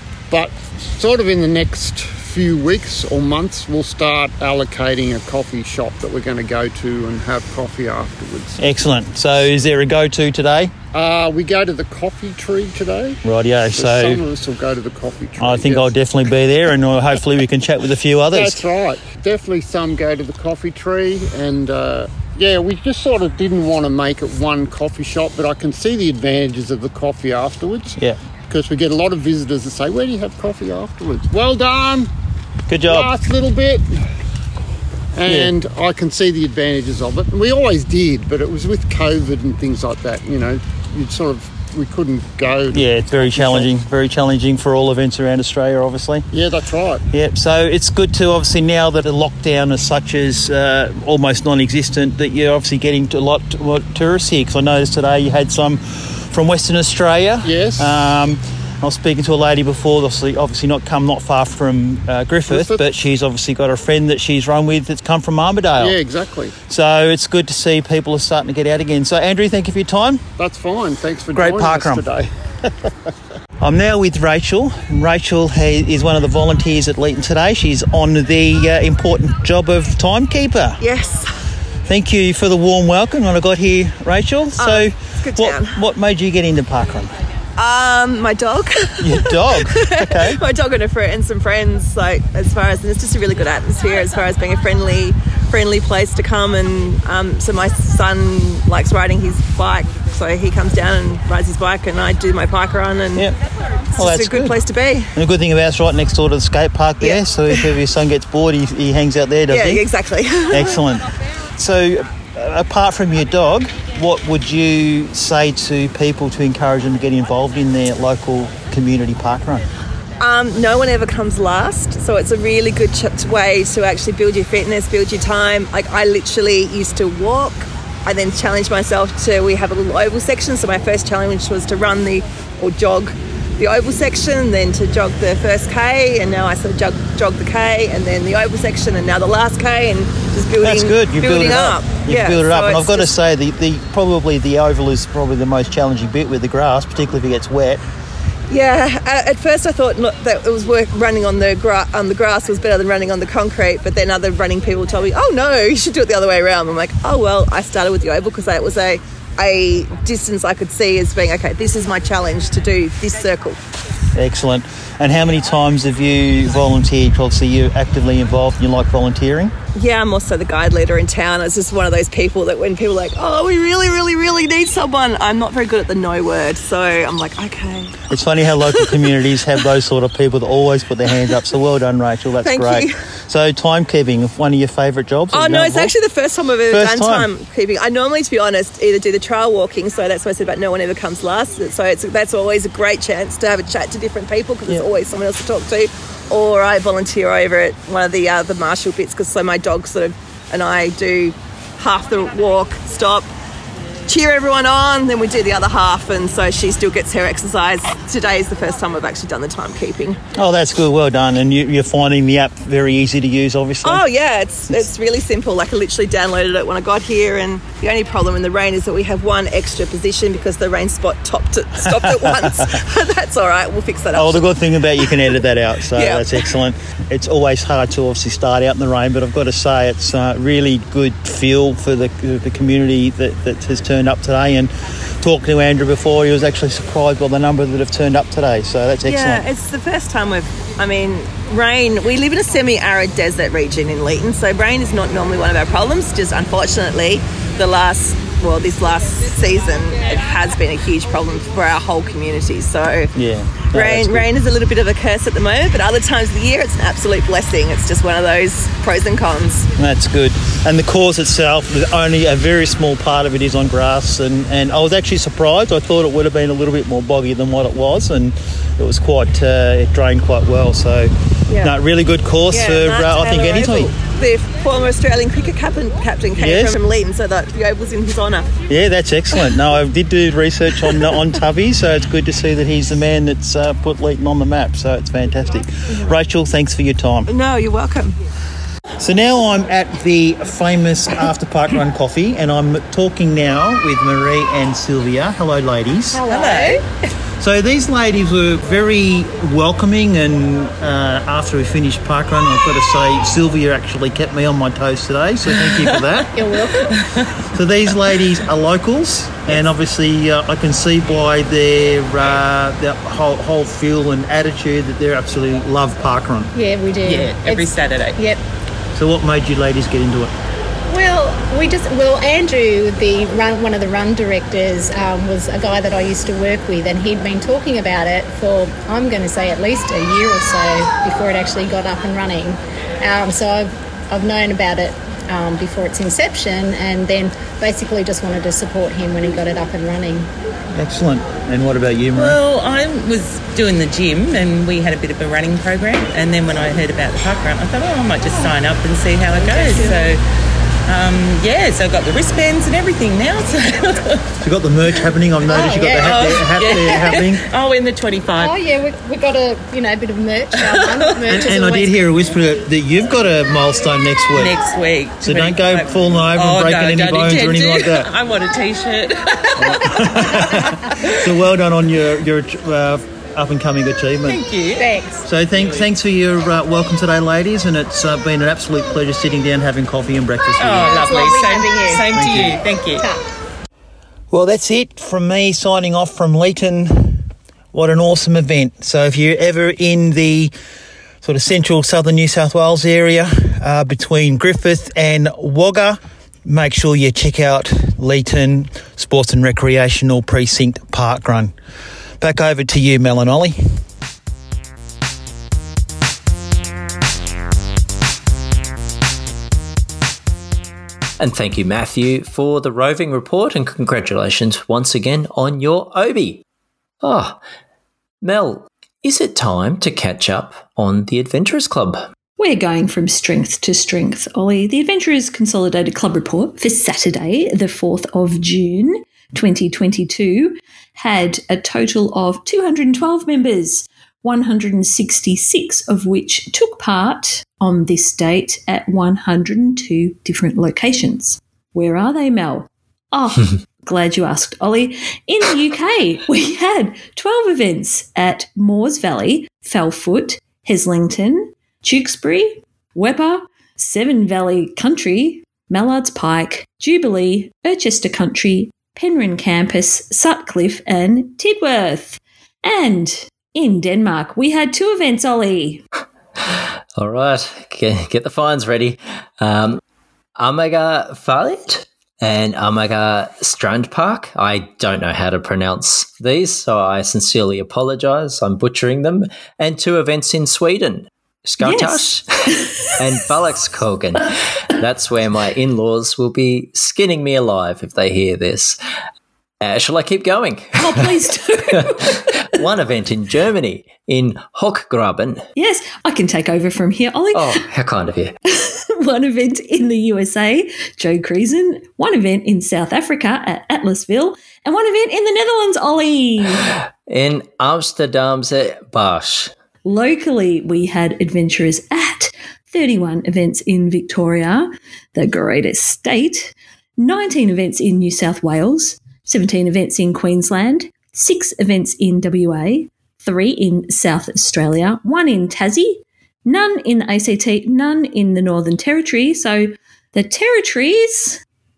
but sort of in the next few weeks or months, we'll start allocating a coffee shop that we're going to go to and have coffee afterwards. Excellent. So, is there a go-to today? Uh, we go to the coffee tree today. Rightio. So some So, of us will go to the coffee tree. I think yes. I'll definitely be there, and uh, hopefully we can chat with a few others. That's right. Definitely some go to the coffee tree, and uh, yeah, we just sort of didn't want to make it one coffee shop, but I can see the advantages of the coffee afterwards. Yeah. Because we get a lot of visitors that say, "Where do you have coffee afterwards?" Well done, Good job. last little bit. And I can see the advantages of it. And we always did, but it was with COVID and things like that. You know, you'd sort of we couldn't go. Yeah, it's very challenging. Very challenging for all events around Australia, obviously. Yeah, that's right. Yep. So it's good to obviously now that the lockdown as such is uh, almost non-existent, that you're obviously getting a lot more tourists here. Because I noticed today you had some from Western Australia. Yes. Um, I was speaking to a lady before, obviously, obviously not come not far from uh, Griffith, Griffith. but she's obviously got a friend that she's run with that's come from Armadale. Yeah, exactly. So it's good to see people are starting to get out again. So Andrew, thank you for your time. That's fine. Thanks for Great joining us parkrun. today. I'm now with Rachel. Rachel is one of the volunteers at Leeton today. She's on the uh, important job of timekeeper. Yes. Thank you for the warm welcome when I got here, Rachel. So, Oh, good what, what made you get into parkrun? Um, my dog. Your dog. Okay. my dog and a friend and some friends. Like as far as and it's just a really good atmosphere as far as being a friendly, friendly place to come. And um, so my son likes riding his bike, so he comes down and rides his bike, and I do my bike run, and Yep. it's Well, just that's a good, good. place to be. And the good thing about it's right next door to the skate park there. Yeah. So if your son gets bored, he, he hangs out there, does Yeah, he? exactly. Excellent. So, uh, apart from your dog, what would you say to people to encourage them to get involved in their local community park run? Um, no one ever comes last, so it's a really good ch- way to actually build your fitness, build your time. Like I literally used to walk. I then challenged myself to. We have a little oval section, so my first challenge was to run the or jog the oval section, then to jog the first K, and now I sort of jog, jog the K, and then the oval section, and now the last K, and just building. That's good. You build building it up. You yeah, build it up, so and I've got to say the, the probably the oval is probably the most challenging bit with the grass, particularly if it gets wet. Yeah, at first I thought not, that it was work running on the gra- on the grass was better than running on the concrete, but then other running people told me, "Oh no, you should do it the other way around." I'm like, "Oh well." I started with the oval because it was a a distance I could see as being okay. This is my challenge to do this circle. Excellent. And how many times have you volunteered? Obviously, you're actively involved and you like volunteering. Yeah, I'm also the guide leader in town. It's just one of those people that when people are like, "Oh, we really, really, really need someone," I'm not very good at the no word, so I'm like, "Okay." It's funny how local communities have those sort of people that always put their hands up. So well done, Rachel. That's Thank great. you. So timekeeping, one of your favourite jobs? Oh no, it's know, actually the first time I've ever First done time. timekeeping. I normally, to be honest, either do the trail walking, so that's what I said about no one ever comes last. So it's that's always a great chance to have a chat to different people because Yeah. there's always someone else to talk to. Or I volunteer over at one of the uh, the marshal bits because so my dog sort of and I do half the walk, stop, cheer everyone on, then we do the other half, and so she still gets her exercise. Today is the first time I've actually done the timekeeping. Oh, that's good. Well done. And you, you're finding the app very easy to use, obviously. Oh yeah, it's it's really simple. Like I literally downloaded it when I got here, and the only problem in the rain is that we have one extra position because the rain spot topped it, stopped at once. That's all right. We'll fix that up. Oh, the good thing about you can edit that out, so Yeah. that's excellent. It's always hard to obviously start out in the rain, but I've got to say it's a really good feel for the, the community that, that has turned up today. And talking to Andrew before, he was actually surprised by the number that have turned up today, so that's excellent. Yeah, it's the first time we've. I mean, rain. We live in a semi-arid desert region in Leeton, so rain is not normally one of our problems. Just unfortunately, the last. Well, this last season, it has been a huge problem for our whole community. So, Yeah. No, rain, rain is a little bit of a curse at the moment, but other times of the year, it's an absolute blessing. It's just one of those pros and cons. That's good. And the course itself, only a very small part of it is on grass. And, and I was actually surprised. I thought it would have been a little bit more boggy than what it was. And it was quite, uh, it drained quite well. So, Yeah. no, really good course for, uh, I think, Taylor any Oval. team. The former Australian cricket captain, captain came Yes. from Leeton, so that the oval's in his honour. Yeah, that's excellent. No, I did do research on on Tubby, so it's good to see that he's the man that's uh, put Leeton on the map. So it's fantastic. Rachel, thanks for your time. No, you're welcome. So now I'm at the famous After Park Run Coffee, and I'm talking now with Marie and Sylvia. Hello, ladies. Hello. So these ladies were very welcoming, and uh, after we finished park run, I've got to say Sylvia actually kept me on my toes today. So thank you for that. You're welcome. So these ladies are locals, and obviously uh, I can see by their uh, their whole, whole feel and attitude that they absolutely love parkrun. Yeah, we do. Yeah, every It's- Saturday. Yep. So what made you ladies get into it? Well, we just well, Andrew, the run, one of the run directors, um, was a guy that I used to work with, and he'd been talking about it for I'm going to say at least a year or so before it actually got up and running. Um, so I've I've known about it um, before its inception, and then basically just wanted to support him when he got it up and running. Excellent. And what about you, Marie? Well, I was doing the gym and we had a bit of a running program. And then when I heard about the park run, I thought, oh, I might just sign up and see how it goes. So, um, yeah, so I've got the wristbands and everything now. So, So you got the merch happening. I've noticed you got the hat, there, hat there happening. oh, in the 25. Oh yeah, we, we got a you know a bit of merch. Our. Merch And, and I did hear a whisper that you've got a milestone next week. Next week. So don't go 25. falling over and Oh, breaking no, any don't bones or anything to. like that. I want a t-shirt. So well done on your your uh, up and coming achievement. Thank you. Thanks. So thanks thanks for your uh, welcome today, ladies, and it's uh, been an absolute pleasure sitting down having coffee and breakfast with you. Oh, lovely. lovely Same, having you. same Thank to you. you. Thank you. Well, that's it from me signing off from Leeton. What an awesome event. So, if you're ever in the sort of central southern New South Wales area uh, between Griffith and Wagga, make sure you check out Leeton Sports and Recreational Precinct Park Run. Back over to you, Mel and Olly. And thank you, Matthew, for the roving report, and congratulations once again on your Obi. Ah, Mel, is it time to catch up on the Adventurers Club? We're going from strength to strength, Olly. The Adventurers Consolidated Club Report for Saturday, the 4th of June 2022, had a total of 212 members, 166 of which took part on this date at 102 different locations. Where are they, Mel? Oh, glad you asked, Olly. In the UK, we had 12 events at Moors Valley, Fell Foot, Heslington, Tewkesbury, Weber, Severn Valley Country, Mallards Pike, Jubilee, Irchester Country, Penryn Campus, Sutcliffe, and Tidworth. And in Denmark, we had two events, Olly. All right, get, the fines ready. Um, Amager Farliet and Amager Strand Park. I don't know how to pronounce these, so I sincerely apologize. I'm butchering them. And two events in Sweden. Skartash and Balaxkogen. That's where my in laws will be skinning me alive if they hear this. Uh, shall I keep going? Oh, please do. One event in Germany, in Hochgraben. yes, I can take over from here, Olly. Oh, how kind of you. one event in the USA, Joe Creason, one event in South Africa at Atlasville, and one event in the Netherlands, Olly. In Amsterdamse Bos. Locally, we had adventurers at 31 events in Victoria, the greatest state, 19 events in New South Wales, 17 events in Queensland, 6 events in WA, 3 in South Australia, 1 in Tassie, none in the ACT, none in the Northern Territory. So the territories,